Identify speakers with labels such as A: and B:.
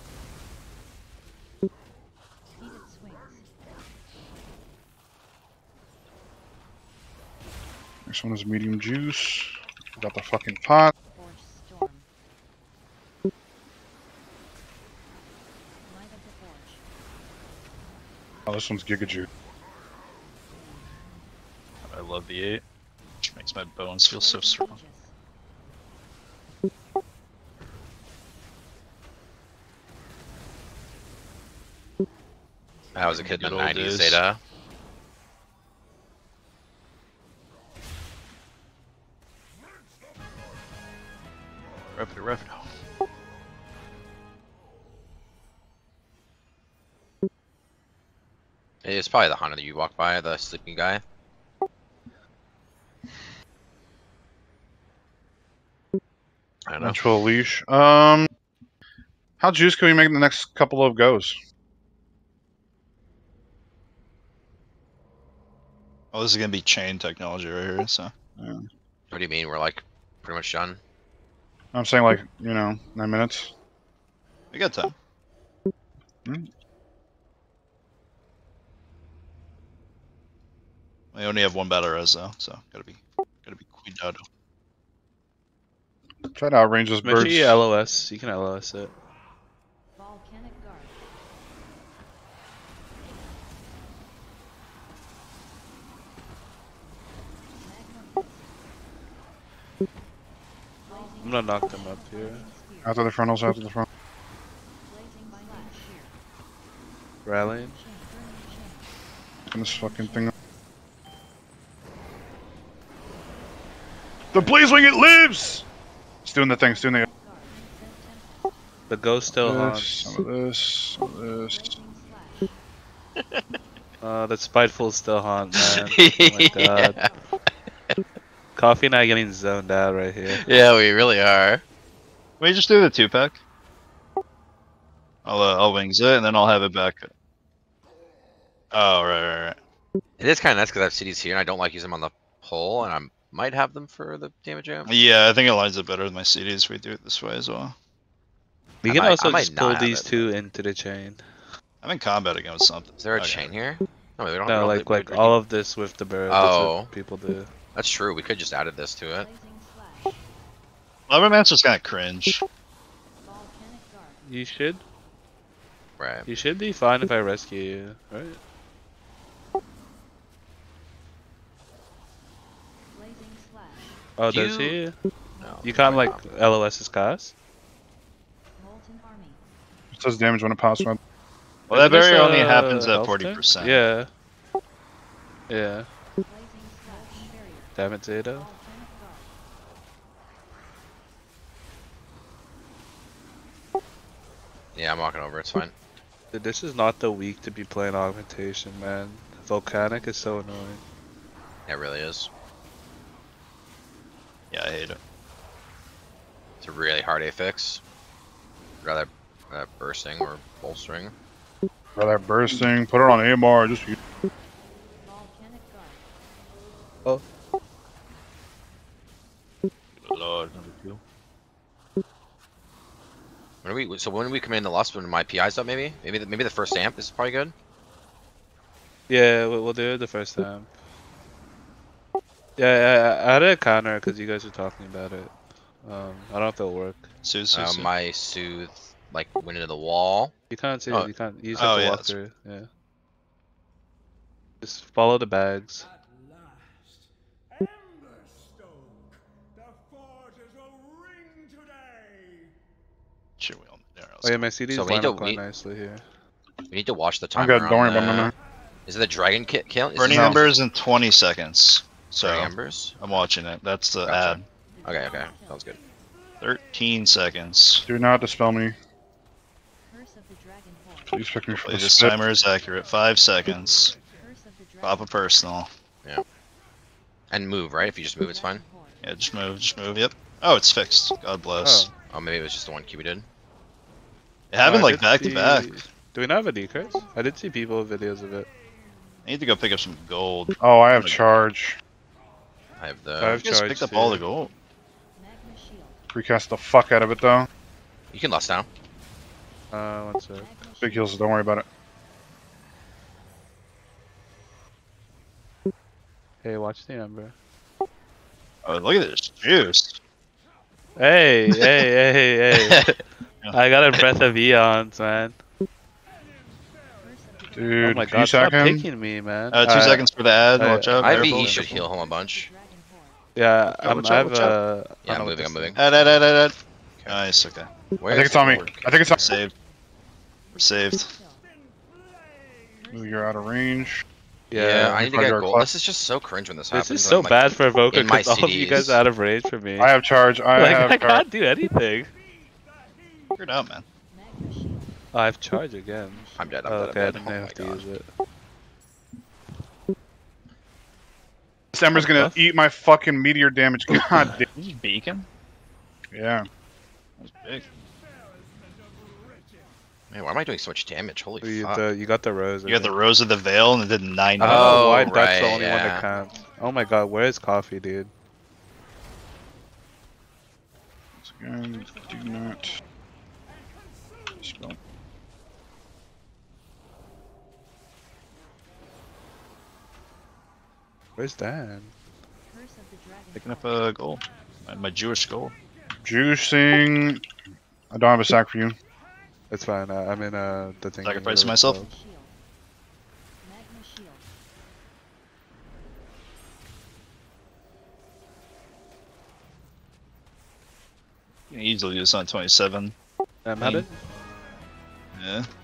A: This medium juice. Got the fucking pot.
B: Forge storm. Might of the Forge.
A: Oh, this one's Giga Juice.
C: I love the eight. Which makes my bones feel so strong.
B: Aegis.
D: I was a kid in the 90s,
C: days.
D: Zayta.
C: Rapido, rapido.
D: It's probably the hunter that you walk by, the sleeping guy. I don't know.
A: Control leash. Um, how juice can we make the next couple of goes?
C: Oh, this is gonna be chain technology right here. So
D: What do you mean? We're like pretty much done.
A: I'm saying like you know nine minutes.
C: we got time.
A: Hmm.
C: We only have one battle res though, so gotta be gotta be cuidado.
A: Try to outrange those
E: Make sure
A: birds.
E: you LOS. You can LOS it.
B: Volcanic Guard. Magnum Blazing
E: I'm gonna knock them up here.
B: Blazing Spear.
A: After the frontals, after the front.
B: Blazing
E: Rallying.
B: Chain.
A: Fucking this fucking thing. The blaze wing it lives. It's doing the thing. It's doing the.
B: Guard. Zen Temple.
E: The ghost still
A: This,
E: haunts.
A: some of this, some of this.
B: Blazing
E: Uh, that spiteful still haunt, man. oh my god. Coffee and I getting zoned out right here.
D: Yeah, we really are.
C: We just do the two pack. I'll uh, I'll wings it and then I'll have it back. Oh right right right.
D: It is kind of nice because I have cities here and I don't like using them on the pole, and I might have them for the damage jam.
C: Yeah, I think it lines up better with my CDs if we do it this way as well.
E: We
D: I
E: can
D: might- I
E: also
D: might
E: just pull these
D: it.
E: two into the chain.
C: I'm in combat against something.
D: Is there a
C: Okay.
D: chain here? No, we don't
E: No,
D: we
E: like like all of this with the bird. That's
D: Oh.
E: what people do.
D: That's true. We could just added this to it.
B: Blazing slash.
C: Lavamancer's kind of cringe.
E: You should
D: Right.
E: you should be fine if I rescue you, right?
B: Blazing slash.
E: Oh, does
D: You-
E: he?
D: No.
E: You can't like LOS's cast?
B: Molten army.
A: It does damage when it passes my.
C: Well, that
E: Isn't this
C: barrier only
E: uh,
C: happens at
E: health
C: forty
E: tank?
C: percent.
E: Yeah. Yeah.
B: Blazing slash. Barrier.
E: Damn it,
B: Zayta.
D: Yeah, I'm walking over. It's fine.
E: Dude, this is not the week to be playing augmentation, man. Volcanic is so annoying.
D: It really is.
C: Yeah, I hate it.
D: It's a really hard A fix. Rather uh, bursting or bolstering.
A: For that bursting, put it on AMR. Just use-
B: Volcanic guard.
C: Lord.
D: When do we? So when do we command the lost one, my PI's up? Maybe. Maybe. The, maybe the first amp is probably good.
E: Yeah, we'll, we'll do it the first time. Yeah, I, I had a counter because you guys were talking about it. Um, I don't know if it'll work.
C: Sue, sue,
D: Uh,
C: sue.
D: my soothe like went into the wall.
E: You can't see
C: Oh.
E: it. You can't. You just
C: Oh,
E: have to
C: yeah,
E: walk
C: that's-
E: through. Yeah. Just follow the bags. Oh yeah, my CDs
D: So we
E: line up quite nicely here.
D: We need to watch the
A: I'm
D: timer.
A: good. Don't worry about
D: the-
A: it.
D: Is it the dragon kit kill? Is
C: Burning
D: this-
C: Embers in 20 seconds. So
D: Burning embers.
C: I'm watching it. That's the
D: Gotcha.
C: ad.
D: Okay. Okay. Sounds good.
C: 13 seconds.
A: Do not dispel me.
B: Curse of the dragon hoard.
A: Please pick me for
C: Hopefully
A: the
C: this timer is accurate. Five seconds.
B: Curse of the dragon
C: Pop a personal. Yeah.
D: And move right. If you just move, it's fine.
C: Yeah, just move, just move. Yep. Oh, it's fixed. God bless.
E: Oh.
D: Oh, maybe it was just the one Kiwi did.
C: It happened
E: Oh,
C: like
E: did
C: back to back.
E: Do we not have a decrease? I did see people videos of it.
C: I need to go pick up some gold.
A: Oh, I have charge.
D: I have the.
E: I have
C: I just
E: charge
C: picked up
E: too.
C: all the gold.
B: Magma shield.
A: Recast the fuck out of it though.
D: You can last now.
E: Uh, one sec.
B: Magma
A: Big
B: shield.
A: heals. Don't worry about it.
E: Hey, watch the ember.
C: Oh, look at this juice.
E: Hey, hey, hey, hey, hey.
C: Yeah.
E: I got a breath of eons, man.
B: Curse of the
A: Dude,
E: oh my
A: can
E: god,
A: you
E: stop
A: him?
E: picking me, man.
C: Uh, two
E: Uh,
C: seconds for the ad.
E: I-
C: Watch out.
E: I-
C: careful.
D: IVE should
C: careful.
D: heal him a bunch.
E: Yeah,
C: out,
E: I'm,
C: watch
E: I
C: out,
E: have
C: watch out.
E: uh, I
D: Yeah,
E: don't
D: I'm moving, I'm moving.
C: Ad, ad, ad, ad, ad. Nice. Okay.
D: Where
A: I think it's on me.
D: the-
A: I think it's on.
C: Saved. We're saved.
A: You're out of range.
D: Yeah,
E: Yeah,
D: I need to get
A: your
D: gold.
A: clock.
D: This is just so cringe when this, happens.
E: this
D: happens.
E: is so
D: like,
E: bad for Evoker because all of you guys are out of range for me.
A: I have charge. I
E: like,
A: have
E: I
A: charge.
E: can't do anything.
C: Figure it out, man.
E: Oh, I have charge again.
D: I'm dead. I'm
E: Oh,
D: dead.
E: okay, I
D: I'm dead.
E: didn't
D: Oh
E: have to
D: god.
E: use it.
A: This ember's gonna
E: Tough.
A: eat my fucking meteor damage. God damn.
C: This is beacon.
A: Yeah.
C: That's big.
D: Man, why am I doing so much damage? Holy
E: You,
D: fuck.
E: the, you got the rose.
C: You got the. Rose of the Veil and it did nine.
E: Oh, I
D: Oh,
E: know why that's the
D: right,
E: only one that
D: yeah.
E: counts. Oh my god, where's coffee, dude?
A: Once again, do not. Dispel.
E: Where's Dan?
B: Curse of the dragon
C: Picking up a goal. My, my Jewish goal.
A: Juicing. I don't have a sack for you.
E: It's fine. Uh, I'm in uh the thing.
C: Sacrificing myself?
B: Shield. Magma shield.
C: You can easily do this on 27.
E: Um, how did
C: Yeah.